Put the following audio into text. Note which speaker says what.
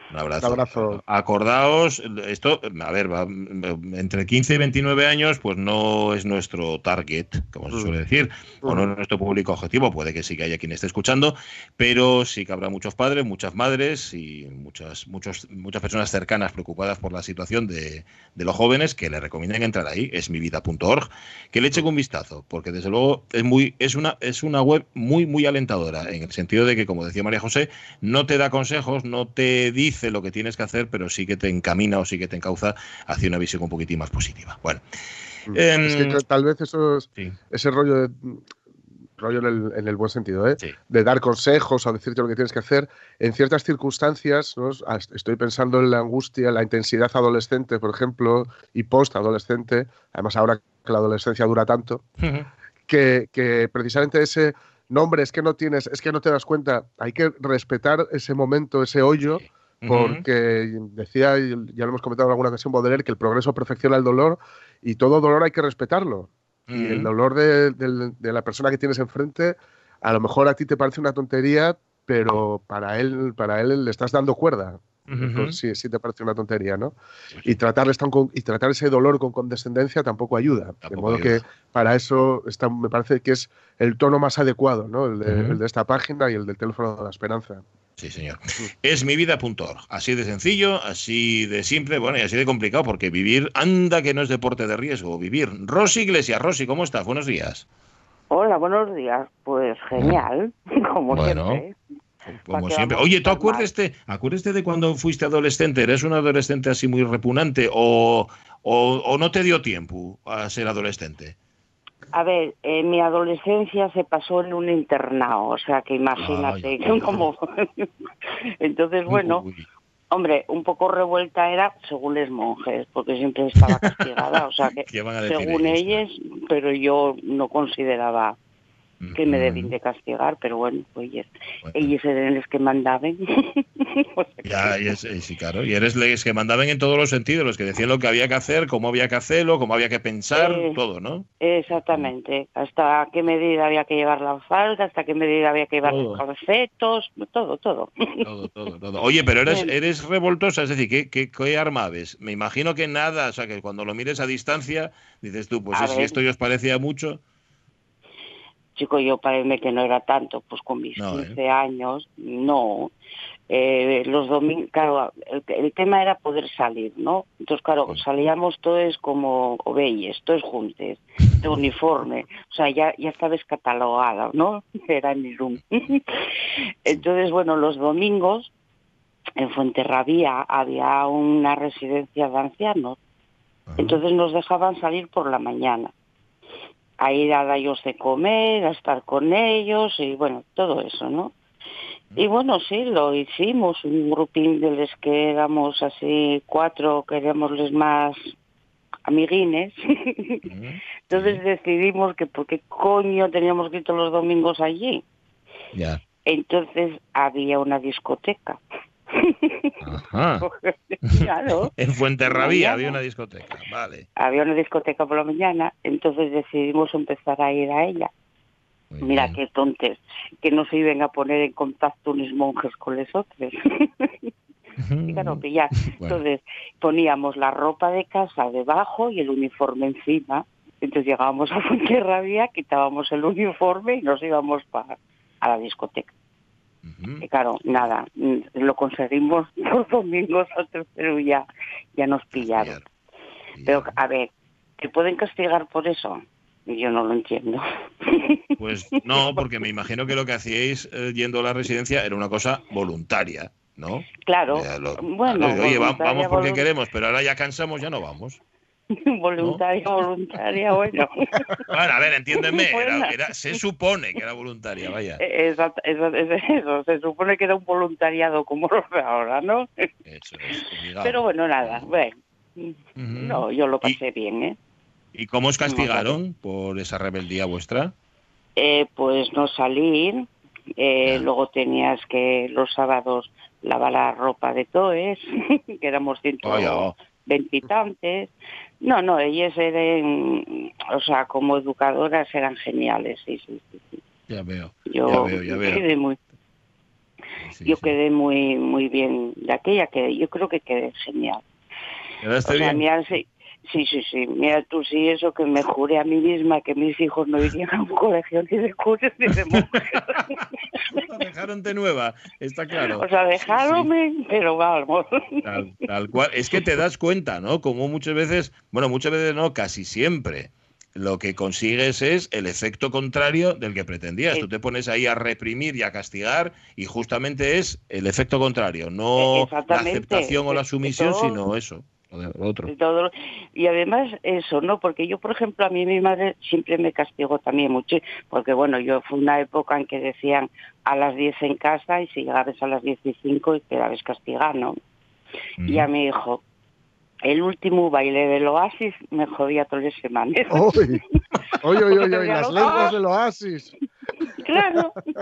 Speaker 1: Un abrazo. Acordaos, esto, a ver, va, entre 15 y 29 años, pues no es nuestro target, como se suele mm. decir, o no es mm. nuestro público objetivo. Puede que sí que haya quien esté escuchando, pero sí que habrá muchos padres, muchas madres y muchas, muchos, muchas personas cercanas preocupadas por la situación de, los jóvenes que le recomiendan entrar ahí, es mivida.org, que le echen un vistazo, porque desde luego es, muy, es, una, es una web muy, muy alentadora, en el sentido de que, como decía María José, no te da consejos, no te dice lo que tienes que hacer, pero sí que te encamina o sí que te encauza hacia una visión un poquitín más positiva. Bueno.
Speaker 2: Mm. que em, tal vez eso ese rollo de rollo en el, buen sentido, ¿eh? de dar consejos o decirte lo que tienes que hacer. En ciertas circunstancias, estoy pensando en la angustia, la intensidad adolescente, por ejemplo, y post-adolescente, además ahora que la adolescencia dura tanto, que, que, precisamente ese nombre es que no tienes, es que no te das cuenta, hay que respetar ese momento, ese hoyo porque decía, ya lo hemos comentado en alguna ocasión, Baudelaire, que el progreso perfecciona el dolor y todo dolor hay que respetarlo. Y el dolor de, la persona que tienes enfrente, a lo mejor a ti te parece una tontería, pero para él, para él le estás dando cuerda. sí, sí te parece una tontería, ¿no? Y, tratarles y tratar ese dolor con condescendencia tampoco ayuda. de modo que para eso está, me parece que es el tono más adecuado, ¿no? El de, el de esta página y el del teléfono de la esperanza.
Speaker 1: Sí, señor. Es mi vida.org. Así de sencillo, así de simple, bueno, y así de complicado, porque vivir, anda que no es deporte de riesgo, vivir. Rosy Iglesias, Rosy, ¿cómo estás? Buenos días.
Speaker 3: Hola, buenos días. Pues genial, como siempre.
Speaker 1: Como siempre. Oye, ¿tú acuérdate, acuérdate de cuando fuiste adolescente? ¿Eres un adolescente así muy repugnante o, o no te dio tiempo a ser adolescente?
Speaker 3: A ver, en mi adolescencia se pasó en un internado, o sea que imagínate cómo... Entonces, bueno, hombre, un poco revuelta era según los monjes, porque siempre estaba castigada, o sea que según ellos, pero yo no consideraba que me deben de castigar, pero bueno, pues ellos eran los que mandaban.
Speaker 1: ya, y es, sí, claro, y eres los que mandaban en todos los sentidos, los que decían lo que había que hacer, cómo había que hacerlo, cómo había que pensar, eh, todo, ¿no?
Speaker 3: Exactamente, hasta qué medida había que llevar la falda, hasta qué medida había que llevar los calcetos, todo, todo.
Speaker 1: Todo, todo, todo. Oye, pero eres, eres revoltosa, es decir, ¿qué, qué, qué armabes? Me imagino que nada, o sea, que cuando lo mires a distancia, dices tú, pues si esto ya os parecía mucho
Speaker 3: chico, yo parece que no era tanto, pues con mis 15 ¿eh? años, no. Eh, los domingos, claro, el, tema era poder salir, ¿no? Entonces, claro, salíamos todos como oveyes, todos juntos, de uniforme, o sea, ya, ya estabas catalogada, ¿no? Era mi room. Entonces, bueno, los domingos en Fuenterrabía había una residencia de ancianos, entonces nos dejaban salir por la mañana a ir a darlos de comer, a estar con ellos y bueno, todo eso, ¿no? Y bueno, sí, lo hicimos, un grupín de los que éramos así cuatro, que éramos los más amiguines. Entonces decidimos que porque coño teníamos que ir todos los domingos allí. Ya. Entonces había una discoteca.
Speaker 1: Ajá. En Fuenterrabía había una discoteca, vale.
Speaker 3: Había una discoteca por la mañana, entonces decidimos empezar a ir a ella. Mira qué tontes, que no se iban a poner en contacto unos monjes con los otros. Entonces poníamos la ropa de casa debajo y el uniforme encima. Entonces llegábamos a Fuenterrabía, quitábamos el uniforme y nos íbamos para a la discoteca. Y claro, nada, mm, lo conseguimos los domingos pero ya, ya nos pillaron. Pero, a ver, ¿te pueden castigar por eso? Yo no lo entiendo.
Speaker 1: Pues no, porque me imagino que lo que hacíais eh, yendo a la residencia era una cosa voluntaria, ¿no?
Speaker 3: Claro. bueno,
Speaker 1: oye, vamos porque queremos, pero ahora ya cansamos, ya no vamos.
Speaker 3: voluntaria, voluntaria, bueno.
Speaker 1: Bueno, a ver, entiéndeme, se supone que era voluntaria, vaya.
Speaker 3: Exacto, eso, eso, se supone que era un voluntariado como lo de ahora, ¿no? Eso es, Pero bueno, nada, bueno, No, yo lo pasé bien, ¿eh?
Speaker 1: ¿Y cómo os castigaron por esa rebeldía vuestra?
Speaker 3: Eh, pues no salir, eh, luego tenías que los sábados lavar la ropa de toes, que éramos ciento veintitantes. No, no, ellas eran, o sea, como educadoras eran geniales, sí, sí, sí.
Speaker 1: Ya veo, yo ya veo, ya veo.
Speaker 3: Quedé muy, yo quedé muy muy bien de aquella, que yo creo que quedé genial.
Speaker 1: ¿Quedaste bien?
Speaker 3: Sí, sí, sí. Mira tú, sí, eso que me juré a mí misma que mis hijos no irían a un colegio ni de curas ni de mujeres.
Speaker 1: dejaron de nueva, está claro.
Speaker 3: O sea, dejaron, pero vamos.
Speaker 1: Tal, tal, cual. Es que te das cuenta, ¿no? Como muchas veces, bueno, muchas veces no, casi siempre. Lo que consigues es el efecto contrario del que pretendías. Tú te pones ahí a reprimir y a castigar y justamente es el efecto contrario, no la aceptación o la sumisión, sino eso otro.
Speaker 3: Y además eso, ¿no? Porque yo, por ejemplo, a mí mi madre siempre me castigó también mucho, porque bueno, yo fue una época en que decían a las 10 en casa y si llegabas a las 15 y quedabas castigado, ¿no? Y a mi hijo, el último baile del Oasis me jodía tres semanas.
Speaker 2: ¡Oye, oye, oye! las lenguas del Oasis!